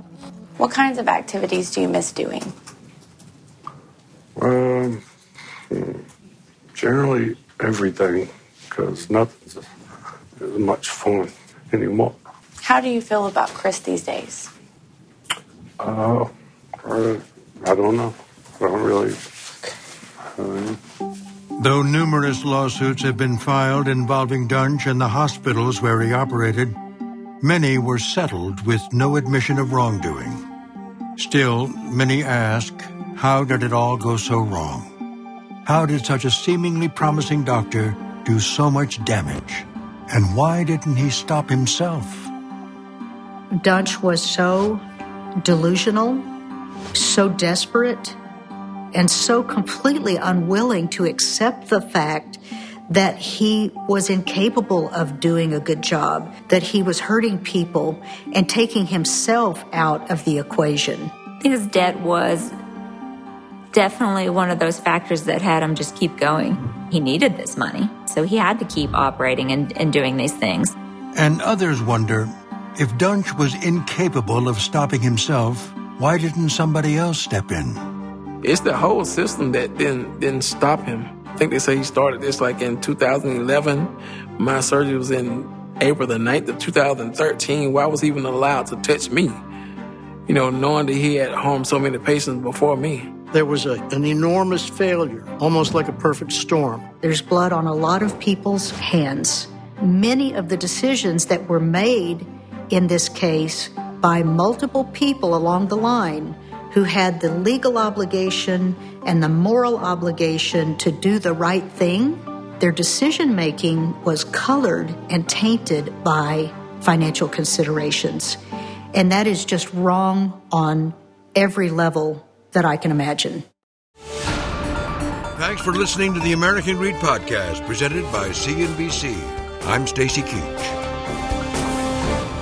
What kinds of activities do you miss doing? Um, generally everything, because nothing's as much fun anymore. How do you feel about Chris these days? Uh, I don't know. I don't really. time. Though numerous lawsuits have been filed involving Duntsch and the hospitals where he operated, many were settled with no admission of wrongdoing. Still, many ask, how did it all go so wrong? How did such a seemingly promising doctor do so much damage? And why didn't he stop himself? Duntsch was so delusional, so desperate, and so completely unwilling to accept the fact that he was incapable of doing a good job, that he was hurting people and taking himself out of the equation. His debt was definitely one of those factors that had him just keep going. He needed this money, so he had to keep operating and, and doing these things. And others wonder if Duntsch was incapable of stopping himself, why didn't somebody else step in? It's the whole system that didn't didn't stop him. I think they say he started this like in 2011. My surgery was in April the 9th of 2013. Why was he even allowed to touch me? You know, knowing that he had harmed so many patients before me. There was a, an enormous failure, almost like a perfect storm. There's blood on a lot of people's hands. Many of the decisions that were made in this case by multiple people along the line who had the legal obligation and the moral obligation to do the right thing, their decision making was colored and tainted by financial considerations. And that is just wrong on every level that I can imagine. Thanks for listening to the American Greed Podcast presented by CNBC. I'm Stacy Keach.